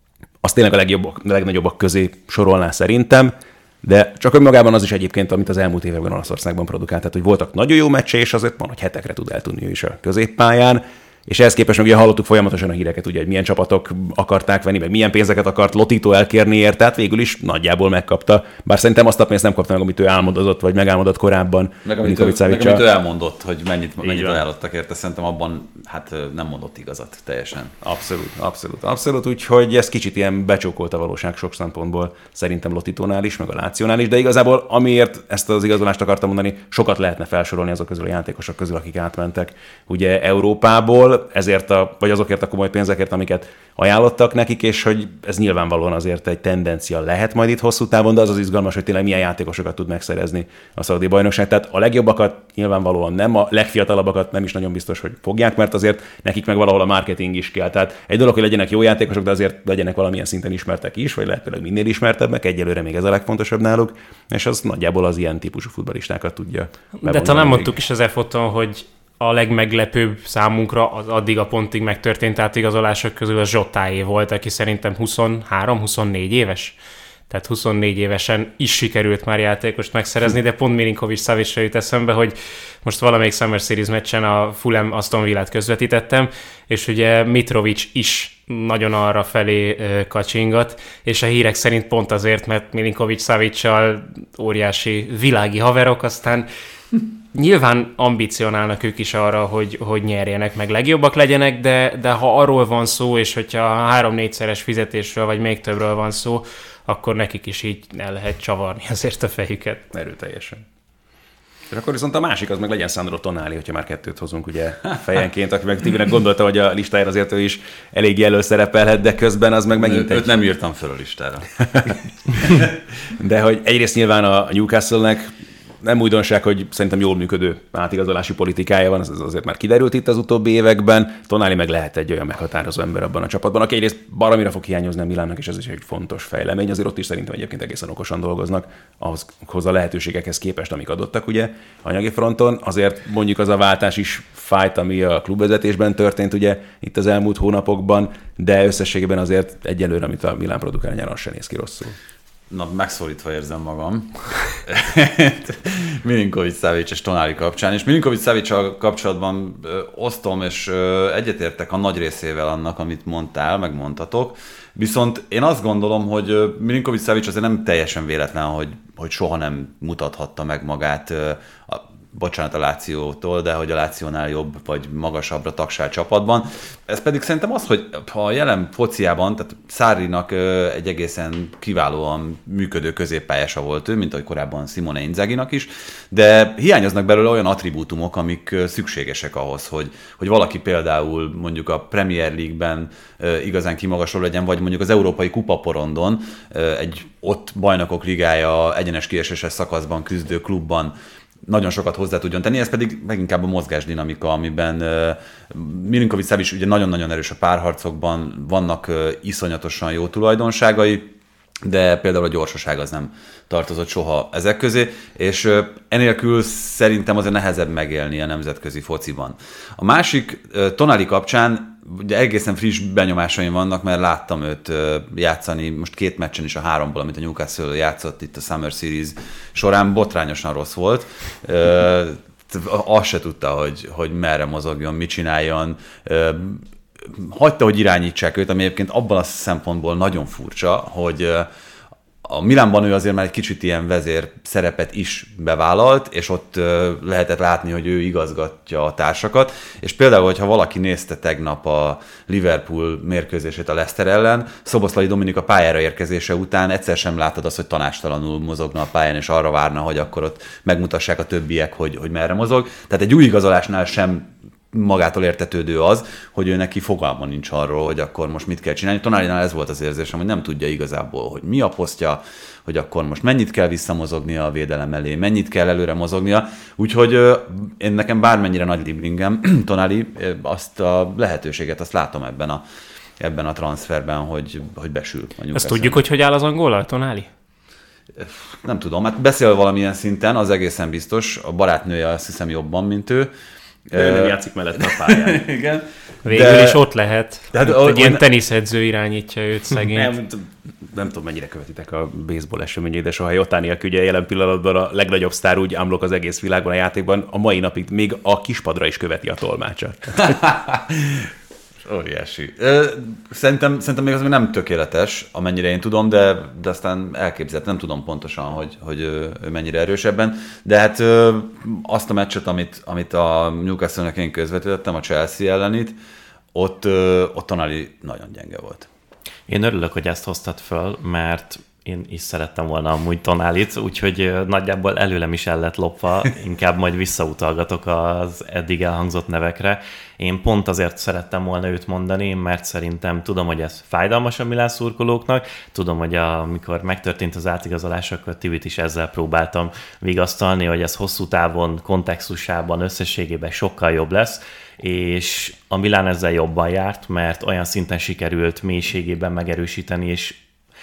az tényleg a legjobbak, a legnagyobbak közé sorolná szerintem, de csak önmagában az is egyébként, amit az elmúlt években Olaszországban produkált. Tehát, hogy voltak nagyon jó meccse, és azért van, hogy hetekre tud eltudni ő is a középpályán. És ehhez képest meg ugye hallottuk folyamatosan a híreket, ugye, hogy milyen csapatok akarták venni, meg milyen pénzeket akart Lotito elkérni ért, tehát végül is nagyjából megkapta. Bár szerintem azt a pénzt nem kapta meg, amit ő álmodozott, vagy megálmodott korábban. Meg amit, ő, meg, amit ő elmondott, hogy mennyit, mennyit ajánlottak érte, szerintem abban hát nem mondott igazat teljesen. Abszolút, abszolút, abszolút, úgyhogy ez kicsit ilyen becsókolt a valóság sok szempontból, szerintem Lotitónál is, meg a Lációnál is, de igazából amiért ezt az igazolást akartam mondani, sokat lehetne felsorolni azok közül a játékosok közül, akik átmentek ugye Európából, ezért a, vagy azokért a komoly pénzekért, amiket ajánlottak nekik, és hogy ez nyilvánvalóan azért egy tendencia lehet majd itt hosszú távon, de az az izgalmas, hogy tényleg milyen játékosokat tud megszerezni a szaudi bajnokság. Tehát a legjobbakat nyilvánvalóan nem, a legfiatalabbakat nem is nagyon biztos, hogy fogják, mert azért nekik meg valahol a marketing is kell. Tehát egy dolog, hogy legyenek jó játékosok, de azért legyenek valamilyen szinten ismertek is, vagy lehetőleg minél ismertebbek, egyelőre még ez a legfontosabb náluk, és az nagyjából az ilyen típusú futballistákat tudja. De talán mondtuk is az e hogy a legmeglepőbb számunkra az addig a pontig megtörtént átigazolások közül a Zsotáé volt, aki szerintem 23-24 éves. tehát 24 évesen is sikerült már játékost megszerezni, de pont Milinkovic Savicra jut eszembe, hogy most valamelyik Summer Series meccsen a Fulham Aston Villát közvetítettem, és ugye Mitrovic is nagyon arra felé kacsingat, és a hírek szerint pont azért, mert Milinkovic Savicsal óriási világi haverok, aztán nyilván ambicionálnak ők is arra, hogy, hogy nyerjenek, meg legjobbak legyenek, de, de ha arról van szó, és hogyha három-négyszeres fizetésről, vagy még többről van szó, akkor nekik is így el lehet csavarni azért a fejüket. Erőteljesen. És akkor viszont a másik az meg legyen Sandro Tonali, hogyha már kettőt hozunk ugye fejenként, aki meg Tibinek gondolta, hogy a listájára azért ő is elég jelöl szerepelhet, de közben az meg megint Őt nem írtam föl a listára. de hogy egyrészt nyilván a Newcastle-nek nem újdonság, hogy szerintem jól működő átigazolási politikája van, ez azért már kiderült itt az utóbbi években. Tonáli meg lehet egy olyan meghatározó ember abban a csapatban, aki egyrészt baromira fog hiányozni a Milánnak, és ez is egy fontos fejlemény. Azért ott is szerintem egyébként egészen okosan dolgoznak ahhoz a lehetőségekhez képest, amik adottak ugye anyagi fronton. Azért mondjuk az a váltás is fájt, ami a klubvezetésben történt ugye itt az elmúlt hónapokban, de összességében azért egyelőre, amit a Milán produkál nyaron se néz ki rosszul. Na, megszólítva érzem magam. Milinkovic Savic és Tonári kapcsán. És Milinkovic Savic kapcsolatban ö, osztom, és ö, egyetértek a nagy részével annak, amit mondtál, megmondtatok. Viszont én azt gondolom, hogy Milinkovic Savic azért nem teljesen véletlen, hogy, hogy soha nem mutathatta meg magát a bocsánat a Lációtól, de hogy a Lációnál jobb vagy magasabbra tagsál csapatban. Ez pedig szerintem az, hogy ha a jelen fociában, tehát Szárinak egy egészen kiválóan működő középpályása volt ő, mint ahogy korábban Simone Inzaginak is, de hiányoznak belőle olyan attribútumok, amik szükségesek ahhoz, hogy, hogy valaki például mondjuk a Premier League-ben igazán kimagasló legyen, vagy mondjuk az Európai Kupaporondon egy ott bajnokok ligája egyenes kieséses szakaszban küzdő klubban nagyon sokat hozzá tudjon tenni, ez pedig meginkább a mozgásdinamika, amiben Milinkovic is ugye nagyon-nagyon erős a párharcokban, vannak iszonyatosan jó tulajdonságai, de például a gyorsaság az nem tartozott soha ezek közé, és enélkül szerintem azért nehezebb megélni a nemzetközi fociban. A másik Tonali kapcsán ugye egészen friss benyomásaim vannak, mert láttam őt játszani most két meccsen is a háromból, amit a Newcastle játszott itt a Summer Series során, botrányosan rossz volt. Azt se tudta, hogy, hogy merre mozogjon, mit csináljon. Hagyta, hogy irányítsák őt, ami egyébként abban a szempontból nagyon furcsa, hogy a Milánban ő azért már egy kicsit ilyen vezér szerepet is bevállalt, és ott lehetett látni, hogy ő igazgatja a társakat, és például, hogyha valaki nézte tegnap a Liverpool mérkőzését a Leicester ellen, Szoboszlai Dominika pályára érkezése után egyszer sem láttad azt, hogy tanástalanul mozogna a pályán, és arra várna, hogy akkor ott megmutassák a többiek, hogy, hogy merre mozog. Tehát egy új igazolásnál sem magától értetődő az, hogy ő neki fogalma nincs arról, hogy akkor most mit kell csinálni. Tonárinál ez volt az érzésem, hogy nem tudja igazából, hogy mi a posztja, hogy akkor most mennyit kell visszamozognia a védelem elé, mennyit kell előre mozognia. Úgyhogy én nekem bármennyire nagy liblingem, Tonali, azt a lehetőséget azt látom ebben a, ebben a transferben, hogy, hogy besül. Azt tudjuk, hogy hogy áll az angol Tonali? Nem tudom, hát beszél valamilyen szinten, az egészen biztos. A barátnője azt hiszem jobban, mint ő de ő nem játszik mellett a pályán. Igen. Végül de... is ott lehet. De hát, egy ilyen teniszedző irányítja őt szegény. Nem, nem tudom, mennyire követitek a baseball eseményét, de soha Jotá nélkül ugye jelen pillanatban a legnagyobb sztár úgy ámlok az egész világban a játékban, a mai napig még a kispadra is követi a tolmácsot. Óriási. Szerintem, szerintem még az még nem tökéletes, amennyire én tudom, de, de aztán elképzelt, nem tudom pontosan, hogy, hogy ő mennyire erősebben. De hát azt a meccset, amit, amit a Newcastle-nek én közvetítettem, a Chelsea ellenit, ott, ott Tonali nagyon gyenge volt. Én örülök, hogy ezt hoztad föl, mert én is szerettem volna amúgy Tonálit, úgyhogy nagyjából előlem is el lett lopva, inkább majd visszautalgatok az eddig elhangzott nevekre. Én pont azért szerettem volna őt mondani, mert szerintem tudom, hogy ez fájdalmas a Milán szurkolóknak, tudom, hogy amikor megtörtént az átigazolás, akkor Tivit is ezzel próbáltam vigasztalni, hogy ez hosszú távon, kontextusában, összességében sokkal jobb lesz, és a Milán ezzel jobban járt, mert olyan szinten sikerült mélységében megerősíteni, és